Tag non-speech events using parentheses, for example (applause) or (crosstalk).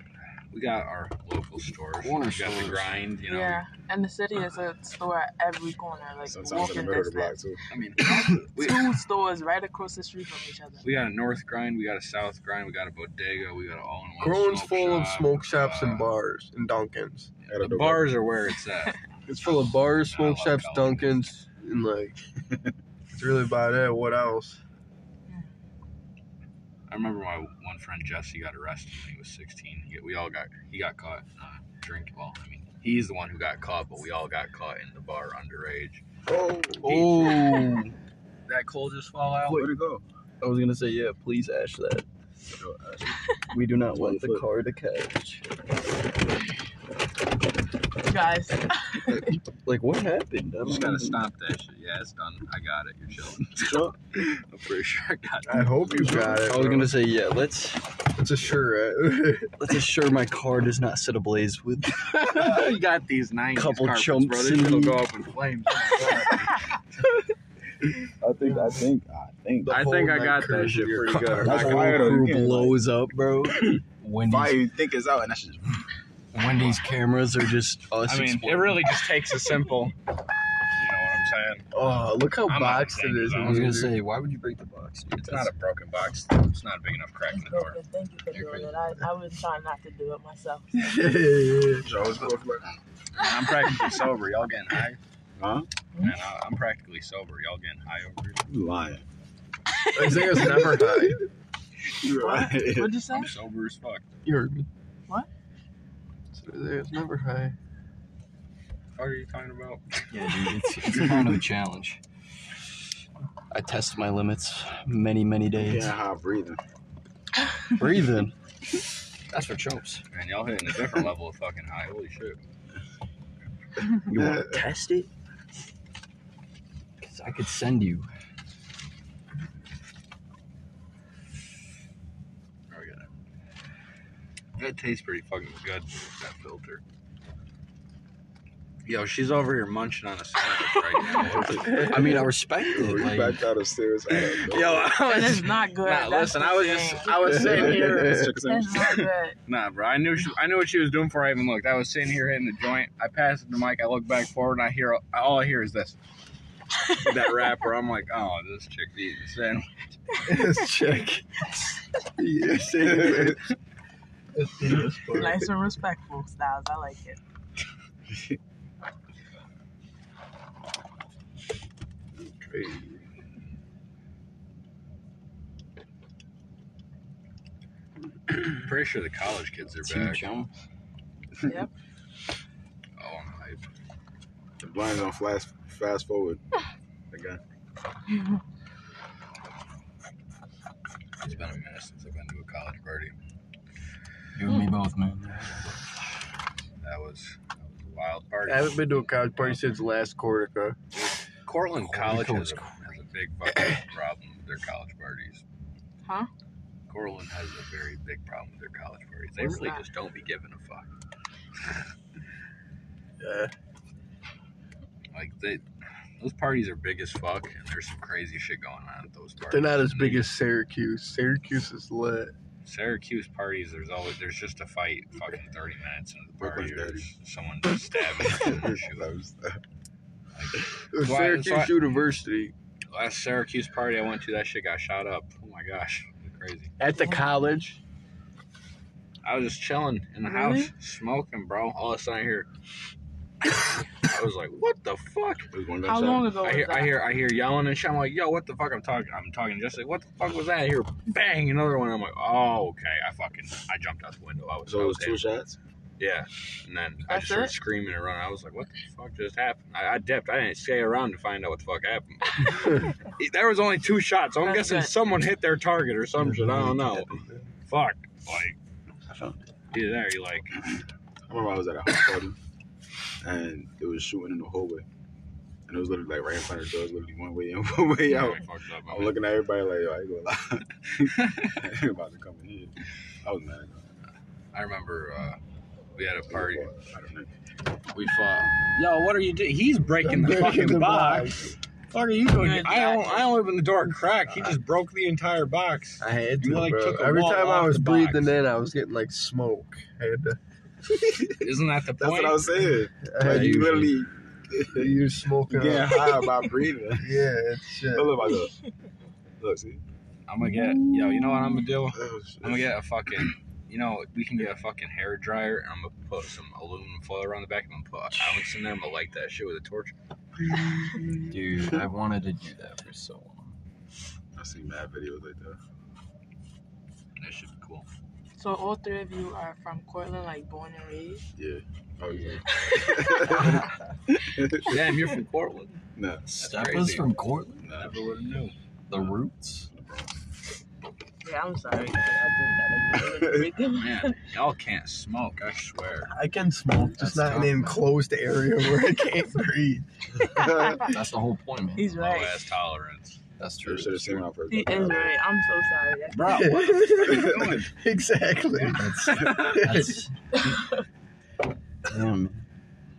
We got our local stores. we Corner got stores. the grind. You know, yeah, and the city is a store at every corner, like Sometimes in the walking middle of the block distance. too. I (clears throat) mean, we, Two stores right across the street from each other. We got a north grind, we got a south grind, we got a bodega, we got an all in one. Grown's full of smoke shops and bars and Dunkins. Out of uh, The the bars are where it's at. It's full of bars, I smoke love shops, Dunkin'. Dunkins, and (laughs) like. It's really about it. What else? I remember my one friend Jesse got arrested when he was 16. He, we all got he got caught uh, drinking. Well, I mean, he's the one who got caught, but we all got caught in the bar underage. Oh, Oh, (laughs) That coal just fall out. where'd it go? I was gonna say, yeah, please ash that. We do not want the Twenty car to catch. (laughs) Guys, Like, what happened? I You don't just gotta even- stop that shit. Yeah, it's done. I got it. (laughs) You're chilling. Sure. I'm pretty sure I got it. I hope you got it. I was bro. gonna say, yeah. Let's It's a sure. let's assure my car does not set ablaze with. (laughs) you got these 90s Couple carpets, chumps bro. This in- shit'll go up in flames. I think, I think, I think. (laughs) I whole think I night got that crash shit your pretty car. good. That's My whole fire though, you crew can't, like- blows up, bro. Wendy's, you think it's out and that's just Wendy's cameras are just us. I mean, it exploding. really just takes a simple. (laughs) You know what I'm saying? oh, look how I'm not boxed it is. saying I was gonna dude. say, why would you break the box? Dude? It's That's- not a broken box. It's not a big enough crack in the door. Brooklyn, thank you for You're doing it. I, I was trying not to do it (laughs) myself. Joe's book, like, Man, I'm practically sober. Y'all getting high? huh? Man, I- I'm practically sober. Y'all getting high over here? You lying. (laughs) Isaiah's never high. You What? lying. What'd you say? I'm sober as fuck. You heard me. What? So Isaiah's never (laughs) high. What are you talking about? (laughs) Yeah, dude, it's, it's kind of a challenge. I test my limits many, many days. Yeah, high breathing. Breathing. That's for chumps. Man, y'all hitting a different level of fucking high. Holy shit. You want to test it? Because I could send you. Oh, we got it. That tastes pretty fucking good. That filter. Yo, she's over here munching on a sandwich right (laughs) I mean, I respect Yo, it. you Like, backed out of stairs. now. Yo, I And was it's not good. Nah, that's listen, the I was thing. just I (laughs) was (laughs) sitting here. (laughs) It's (laughs) not good. Nah, bro. I knew she, I knew what she was doing before I even looked. I was sitting here hitting the joint. I passed the mic. I look back forward, and I hear all I hear is (laughs) this. that rapper. I'm like, oh, this chick's eating a sandwich. Let's check. (laughs) Yes, it is. Nice and respectful, Styles. I like it. Pretty sure the college kids are two back. (laughs) chumps. Yep. Oh, I'm hyped. (laughs) The blinds on flash, fast forward. again. (laughs) It's been a minute since I've been to a college party. You and me both, man. That was, that was a wild party. I haven't been to a college party since last quarter, huh? Cortland College Holy has a, has a big fucking problem with their college parties. Huh? Cortland has a very big problem with their college parties. They What's really that? just don't be giving a fuck. Yeah. Like they, those parties are big as fuck, and there's some crazy shit going on at those parties. They're not as And big they- as Syracuse. Syracuse is lit. Syracuse parties. There's always there's just a fight. Fucking thirty minutes into the Brooklyn's party, there's someone stabbing. each other (laughs) and shooting. It was So I- so Syracuse I- University. Last Syracuse party I went to, that shit got shot up. Oh my gosh, crazy. At the college. I was just chilling in the Really? house, smoking, bro. All of a sudden, I hear. (coughs) I was like, "What the fuck?" How long ago I was hear, that? I hear, I hear yelling and shit. I'm like, "Yo, what the fuck?" I'm talking. I'm talking just like, "What the fuck was that?" I hear bang, another one. I'm like, "Oh, okay." I fucking, I jumped out the window. I was So it was so two damn- shots. Yeah, and then I That's just started it? screaming and running. I was like, "What the fuck just happened?" I, I dipped. I didn't stay around to find out what the fuck happened. (laughs) there was only two shots. So I'm That's guessing good. someone hit their target or some shit. I don't know. Fuck, like I found it. either that or you like. I remember I was at a house party and it was shooting in the hallway. And it was literally like right in front of the door, it was literally one way in, (laughs) one way out. I fucked up. I'm looking at everybody like, yo, I ain't (laughs) gonna lie. I ain't about to come in here. I was mad. I remember uh, we had a party. I don't know. We fought. Yo, what are you doing? He's breaking the fucking box. Fuck are you doing? Good I don't. God. I don't open the door crack. He just broke the entire box. I had You to. like bro. kick a Every wall time I off was the breathing box. in, I was getting like smoke. I had to. Isn't that the That's point? what I was saying. I Like, had you to- literally you smoking? (laughs) getting Yeah. high by breathing. (laughs) Look, Yeah. It's shit. look, look, look. Look, see? I'm gonna get. Yo, you know what I'm gonna do? Oh, shit. I'm gonna get a fucking. You know, we can get a fucking hair dryer, and I'm gonna put some aluminum foil around the back, and I'm gonna put an ounce in there. I'm gonna light that shit with a torch. Dude, I wanted to do that for so long. I've seen mad videos like that. That should be cool. So all three of you are from Cortland, like born and raised. Yeah. Oh, yeah. Damn, you're from Portland. (laughs) (laughs) Nah. Step was crazy. from Cortland. Nah. Never would have knew. The roots. Yeah, I'm sorry. I just gotta get rid of Man, y'all can't smoke. I swear. I can smoke, That's just not in tough. an enclosed area where I can't breathe. (laughs) it. That's the whole point, man. He's Low right. ass tolerance. That's true. You should have seen my first He is right. I'm so sorry. That's Bro, exactly. That's, (laughs) that's, damn, man.